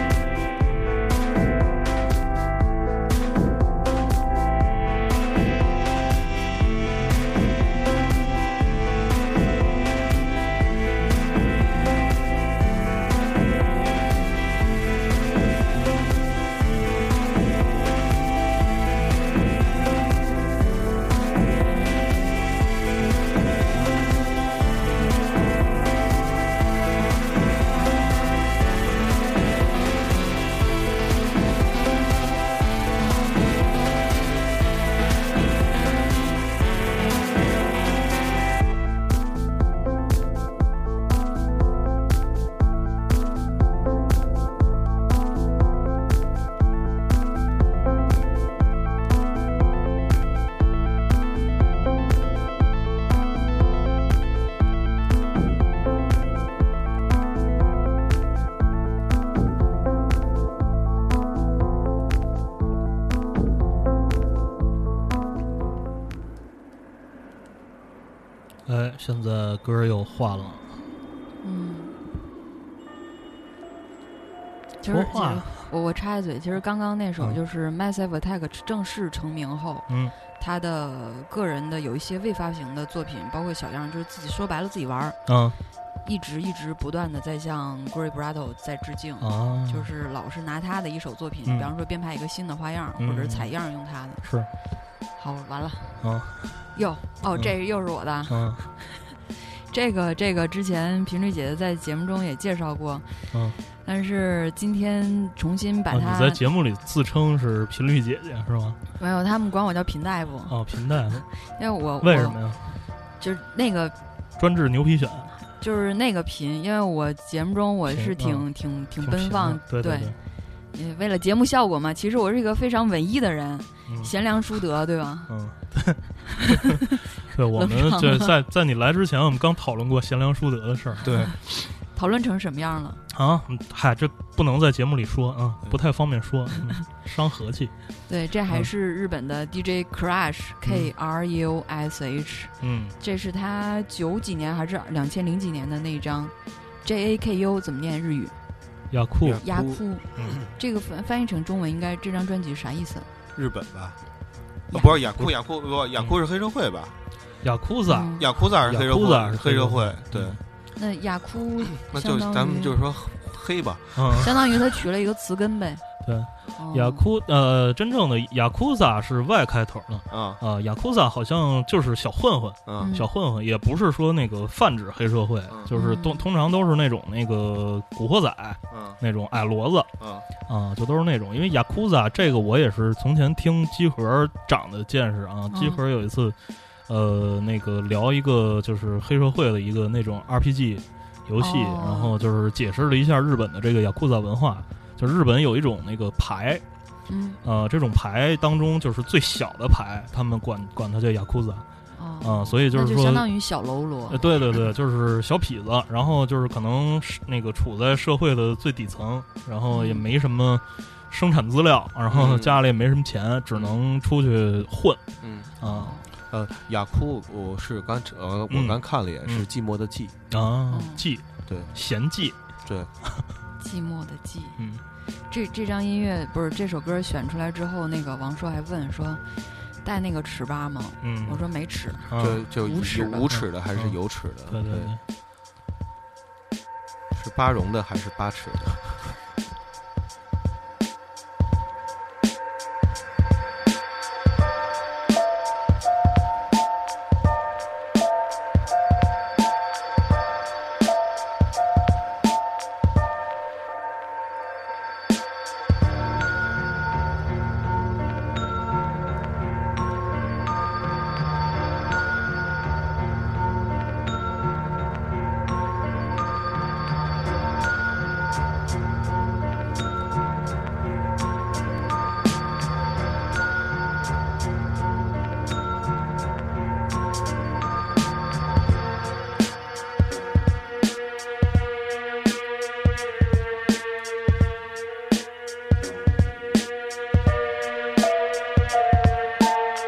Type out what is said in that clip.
Thank 哎现在歌儿又换了，嗯，其说实其话实我我插一嘴，其实刚刚那首嗯就是 Massive Attack 正式成名后，嗯他的个人的有一些未发行的作品，包括小样，就是自己说白了自己玩儿，啊一直一直不断的在向 Gary Brato 在致敬。啊，就是老是拿他的一首作品，嗯比方说编排一个新的花样，嗯或者是采样用他的。啊是好，完了啊哟哦，嗯这又是我的啊。啊这个这个之前频率姐姐在节目中也介绍过，嗯，但是今天重新把啊！它、你在节目里自称是频率姐姐是吗？没有，他们管我叫频大夫，哦，频带因为我为什么我呀？就是那个专治牛皮癣，就是那个频，因为我节目中我是频挺挺挺嗯挺奔贫放的，对对对，也为了节目效果嘛，其实我是一个非常文艺的人，嗯贤良淑德，对吧？ 嗯，对，我们冷场这在在你来之前，我们刚讨论过贤良淑德的事儿。对讨论成什么样了？啊，嗯嗨，这不能在节目里说啊，不太方便 说，嗯伤和气。对，这还嗯是日本的 DJ Crush K R U S H，、嗯这是他九几年还是两千零几年的那一张，J A K U 怎么念日语？雅库，雅哭库，嗯这个翻翻译成中文应该这张专辑啥意思？日本吧？啊雅不是雅嗯库，雅库不雅库是黑社会吧？啊雅库子，嗯雅库萨是黑社雅库萨会，是黑社会黑社会对嗯，那雅库那就相当于咱们就是说黑吧，嗯，相当于他取了一个词根呗。对，哦雅库，呃，真正的雅库萨是 Y 开头的。啊啊，雅库萨好像就是小混混，啊嗯小混混也不是说那个泛指黑社会，嗯就是通嗯通常都是那种那个古惑仔啊那种矮骡子，啊！啊，就都是那种，因为雅库萨这个我也是从前听鸡盒长的见识嗯啊，鸡盒有一次，呃，那个聊一个就是黑社会的一个那种 RPG 游戏，哦然后就是解释了一下日本的这个雅库萨文化，就日本有一种那个牌，嗯呃，这种牌当中就是最小的牌，他们管管它叫雅库萨哦啊，所以那是就说相当于小喽啰呃，。对对对，就是小痞子，然后就是可能是那个处在社会的最底层，然后也没什么生产资料，然后嗯家里也没什么钱，只能出去混嗯啊呃，雅库我是刚呃我嗯刚看了一眼，嗯是寂寞的寂，啊，妓对闲妓，对，寂寞的寂。嗯这这张音乐不是这首歌选出来之后，那个王硕还问说带那个尺八吗？嗯，我说没尺。啊就就无齿有的无齿的还是嗯有齿的？对对对，是八荣的还是八尺 的？